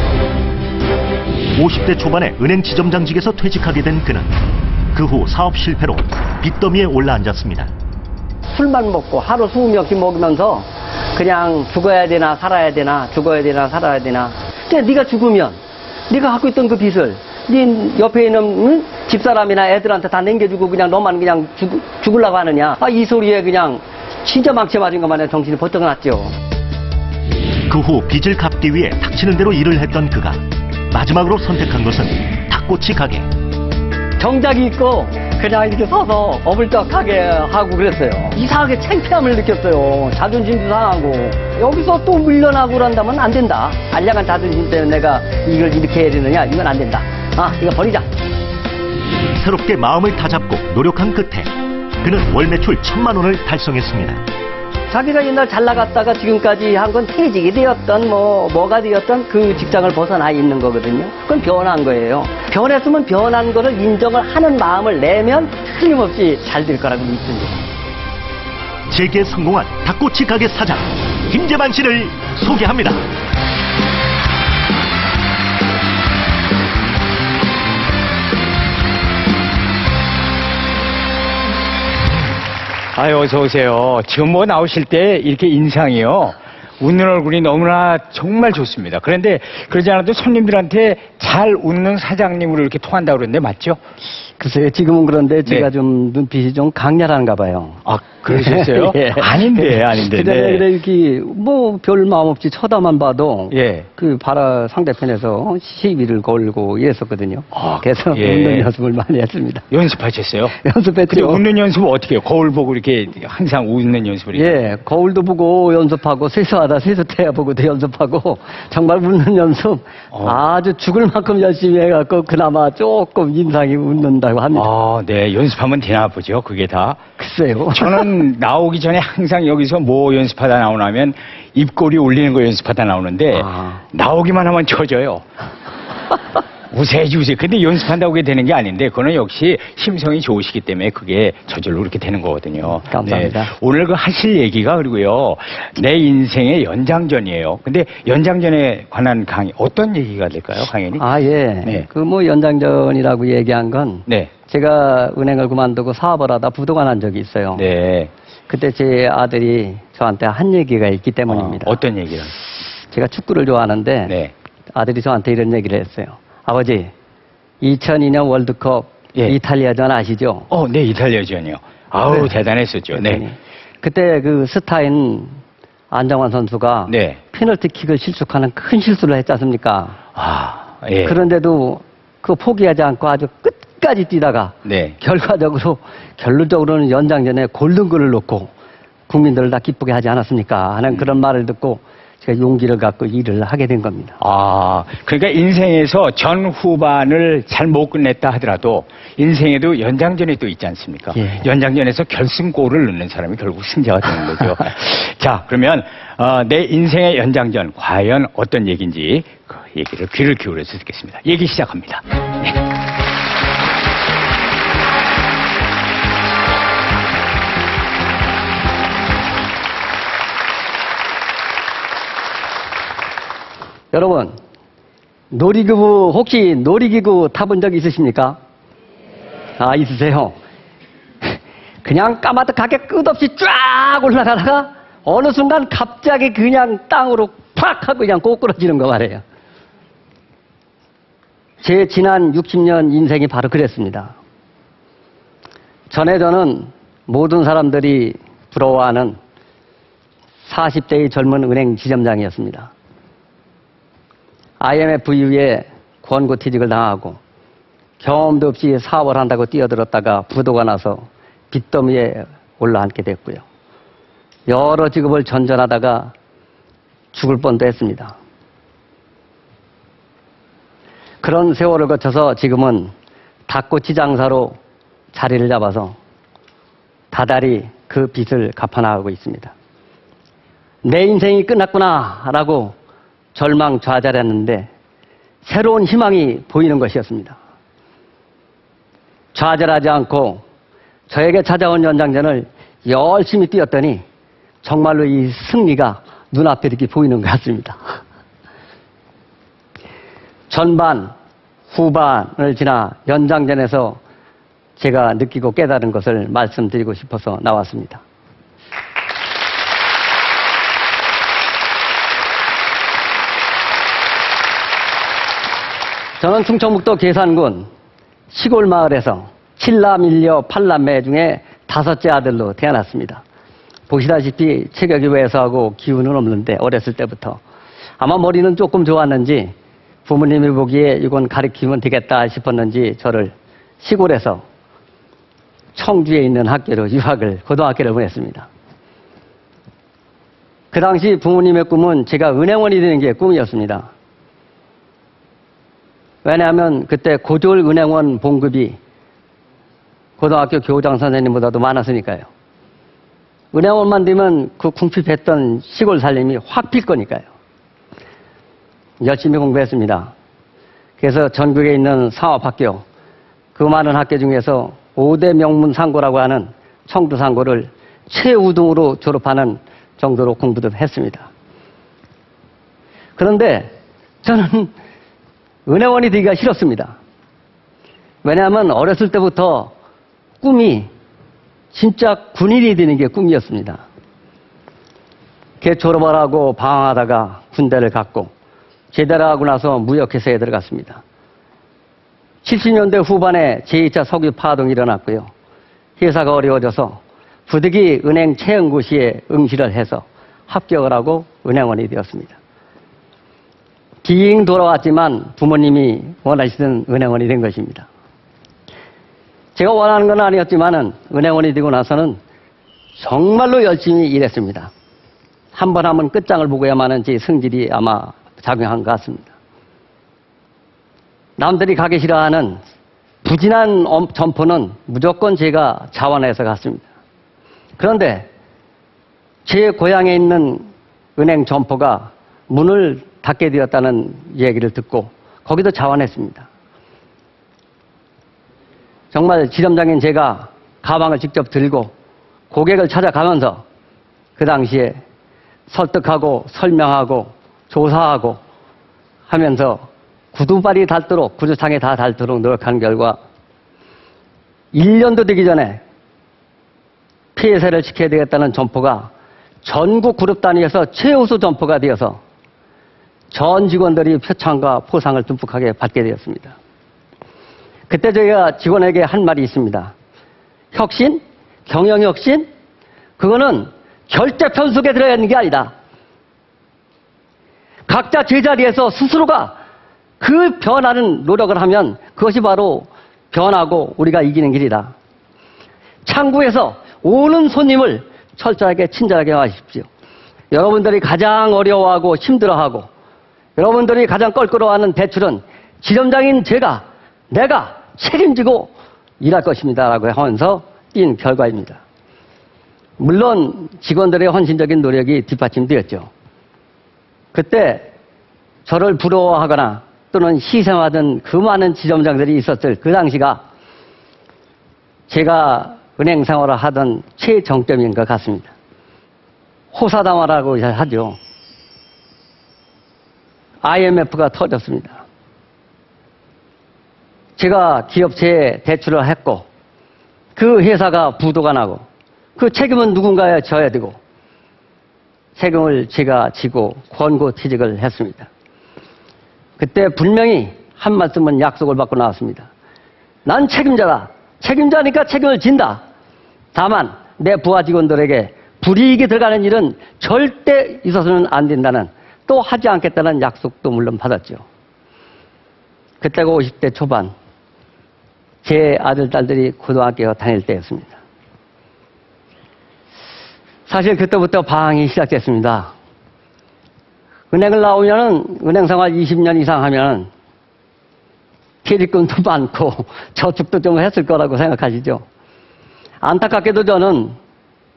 50대 초반에 은행 지점장직에서 퇴직하게 된 그는 그 후 사업 실패로 빚더미에 올라앉았습니다. 술만 먹고 하루 20명씩 먹으면서 그냥 죽어야 되나 살아야 되나 죽어야 되나 살아야 되나 그냥 네가 죽으면 네가 갖고 있던 그 빚을 네 옆에 있는 응? 집사람이나 애들한테 다 남겨주고 그냥 너만 그냥 죽, 죽으려고 하느냐 아, 이 소리에 그냥 진짜 망치 맞은 것만에 정신이 번쩍 났죠 그 후 빚을 갚기 위해 닥치는 대로 일을 했던 그가 마지막으로 선택한 것은 닭꼬치 가게. 정작이 있고 그냥 이렇게 서서 어불떡하게 하고 그랬어요. 이상하게 창피함을 느꼈어요. 자존심도 상하고 여기서 또 밀려나고 그런다면 안 된다. 알량한 자존심 때문에 내가 이걸 이렇게 해야 되느냐? 이건 안 된다. 아, 이거 버리자. 새롭게 마음을 다잡고 노력한 끝에 그는 월 매출 천만 원을 달성했습니다. 자기가 옛날 잘 나갔다가 지금까지 한 건 퇴직이 되었던 뭐 뭐가 되었던 그 직장을 벗어나 있는 거거든요. 그건 변한 거예요. 변했으면 변한 거를 인정을 하는 마음을 내면 틀림없이 잘 될 거라고 믿습니다. 재기에 성공한 닭꼬치 가게 사장 김재만 씨를 소개합니다. 아유, 어서 오세요. 지금 뭐 나오실 때 이렇게 인상이요. 웃는 얼굴이 너무나 정말 좋습니다. 그런데 그러지 않아도 손님들한테 잘 웃는 사장님으로 이렇게 통한다고 그러는데 맞죠? 글쎄요, 지금은 그런데 제가 네. 좀 눈빛이 좀 강렬한가 봐요. 아, 그러셨어요? 예. 아닌데, 아닌데. 그래, 네. 이렇게, 뭐, 별 마음 없이 쳐다만 봐도, 예. 그, 바라 상대편에서 시비를 걸고 이랬었거든요. 아, 그래서 예. 웃는 연습을 많이 했습니다. 연습하셨어요? 연습했죠. 웃는 연습은 어떻게 해요? 거울 보고 이렇게 항상 웃는 연습을 해요? 예, 거울도 보고 연습하고, 세수하다 세수 태야 보고도 연습하고, 정말 웃는 연습, 어. 아주 죽을 만큼 열심히 해갖고, 그나마 조금 인상이 웃는다 고 합니다. 아, 네. 연습하면 되나 보죠, 그게 다. 글쎄요. 저는 나오기 전에 항상 여기서 뭐 연습하다 나오나면 입꼬리 올리는 거 연습하다 나오는데 아. 나오기만 하면 쳐져요. 우세지 우세. 근데 연습한다고 그게 되는 게 아닌데 그거는 역시 심성이 좋으시기 때문에 그게 저절로 그렇게 되는 거거든요. 감사합니다. 네. 오늘 그 하실 얘기가 그리고요 내 인생의 연장전이에요. 근데 연장전에 관한 강의 어떤 얘기가 될까요, 강연이? 아, 예. 네. 그 뭐 연장전이라고 얘기한 건, 네, 제가 은행을 그만두고 사업을 하다 부도가 난 적이 있어요. 네. 그때 제 아들이 저한테 한 얘기가 있기 때문입니다. 어, 떤 얘기를? 제가 축구를 좋아하는데 네. 아들이 저한테 이런 얘기를 했어요. 아버지, 2002년 월드컵 예. 이탈리아전 아시죠? 어, 네, 이탈리아전이요. 아우, 네. 대단했었죠. 그랬더니 네. 그때 그 스타인 안정환 선수가 네. 페널티 킥을 실축하는 큰 실수를 했지 않습니까? 아, 예. 그런데도 그 포기하지 않고 아주 끝까지 뛰다가 네. 결과적으로 결론적으로는 연장전에 골든골을 놓고 국민들을 다 기쁘게 하지 않았습니까? 하는 그런 말을 듣고 제가 용기를 갖고 일을 하게 된 겁니다. 아, 그러니까 인생에서 전 후반을 잘 못 끝냈다 하더라도 인생에도 연장전이 또 있지 않습니까? 예. 연장전에서 결승골을 넣는 사람이 결국 승자가 되는 거죠. 자, 그러면 어, 내 인생의 연장전 과연 어떤 얘기인지 그 얘기를 귀를 기울여서 듣겠습니다. 얘기 시작합니다. 네. 여러분, 놀이기구, 혹시 놀이기구 타본 적 있으십니까? 아, 있으세요? 그냥 까마득하게 끝없이 쫙 올라가다가 어느 순간 갑자기 그냥 땅으로 팍 하고 그냥 꼬꾸러지는 거 말이에요. 제 지난 60년 인생이 바로 그랬습니다. 전에 저는 모든 사람들이 부러워하는 40대의 젊은 은행 지점장이었습니다. IMF 이후에 권고 퇴직을 당하고 경험도 없이 사업을 한다고 뛰어들었다가 부도가 나서 빚더미에 올라앉게 됐고요. 여러 직업을 전전하다가 죽을 뻔도 했습니다. 그런 세월을 거쳐서 지금은 닭꼬치 장사로 자리를 잡아서 다달이 그 빚을 갚아나가고 있습니다. 내 인생이 끝났구나 라고 절망 좌절했는데 새로운 희망이 보이는 것이었습니다. 좌절하지 않고 저에게 찾아온 연장전을 열심히 뛰었더니 정말로 이 승리가 눈앞에 이렇게 보이는 것 같습니다. 전반, 후반을 지나 연장전에서 제가 느끼고 깨달은 것을 말씀드리고 싶어서 나왔습니다. 저는 충청북도 계산군 시골 마을에서 칠남 일녀 팔남매 중에 다섯째 아들로 태어났습니다. 보시다시피 체격이 왜소하고 기운은 없는데 어렸을 때부터 아마 머리는 조금 좋았는지 부모님이 보기에 이건 가르치면 되겠다 싶었는지 저를 시골에서 청주에 있는 학교로 유학을 고등학교를 보냈습니다. 그 당시 부모님의 꿈은 제가 은행원이 되는 게 꿈이었습니다. 왜냐하면 그때 고졸 은행원 봉급이 고등학교 교장 선생님보다도 많았으니까요. 은행원만 되면 그 궁핍했던 시골 살림이 확 필 거니까요. 열심히 공부했습니다. 그래서 전국에 있는 상업학교, 그 많은 학교 중에서 5대 명문 상고라고 하는 청주 상고를 최우등으로 졸업하는 정도로 공부도 했습니다. 그런데 저는 은행원이 되기가 싫었습니다. 왜냐하면 어렸을 때부터 꿈이 진짜 군인이 되는 게 꿈이었습니다. 개 졸업을 하고 방황하다가 군대를 갔고 제대를 하고 나서 무역회사에 들어갔습니다. 70년대 후반에 제2차 석유 파동이 일어났고요. 회사가 어려워져서 부득이 은행 채용고시에 응시를 해서 합격을 하고 은행원이 되었습니다. 빙 돌아왔지만 부모님이 원하시던 은행원이 된 것입니다. 제가 원하는 건 아니었지만은 은행원이 되고 나서는 정말로 열심히 일했습니다. 한 번 하면 끝장을 보고야만은 제 성질이 아마 작용한 것 같습니다. 남들이 가기 싫어하는 부진한 엄- 점포는 무조건 제가 자원해서 갔습니다. 그런데 제 고향에 있는 은행 점포가 문을 닫게 되었다는 얘기를 듣고 거기도 자원했습니다. 정말 지점장인 제가 가방을 직접 들고 고객을 찾아가면서 그 당시에 설득하고 설명하고 조사하고 하면서 구두발이 닳도록 구두창에 다 닳도록 노력한 결과 1년도 되기 전에 폐쇄를 시켜야 되겠다는 점포가 전국 그룹 단위에서 최우수 점포가 되어서 전 직원들이 표창과 포상을 듬뿍하게 받게 되었습니다. 그때 저희가 직원에게 한 말이 있습니다. 혁신? 경영 혁신? 그거는 절대 편속에 들어야 하는 게 아니다. 각자 제자리에서 스스로가 그 변하는 노력을 하면 그것이 바로 변하고 우리가 이기는 길이다. 창구에서 오는 손님을 철저하게 친절하게 하십시오. 여러분들이 가장 어려워하고 힘들어하고 여러분들이 가장 껄끄러워하는 대출은 지점장인 제가 내가 책임지고 일할 것입니다 라고 하면서 뛴 결과입니다. 물론 직원들의 헌신적인 노력이 뒷받침되었죠. 그때 저를 부러워하거나 또는 희생하던 그 많은 지점장들이 있었을 그 당시가 제가 은행 생활을 하던 최정점인 것 같습니다. 호사당화라고 하죠. IMF가 터졌습니다. 제가 기업체에 대출을 했고 그 회사가 부도가 나고 그 책임은 누군가에 져야 되고 책임을 제가 지고 권고 퇴직을 했습니다. 그때 분명히 한 말씀은 약속을 받고 나왔습니다. 난 책임자다. 책임자니까 책임을 진다. 다만 내 부하 직원들에게 불이익이 들어가는 일은 절대 있어서는 안 된다는 또 하지 않겠다는 약속도 물론 받았죠. 그때가 50대 초반 제 아들, 딸들이 고등학교 다닐 때였습니다. 사실 그때부터 방황이 시작됐습니다. 은행을 나오면은 은행 생활 20년 이상 하면 퇴직금도 많고 저축도 좀 했을 거라고 생각하시죠. 안타깝게도 저는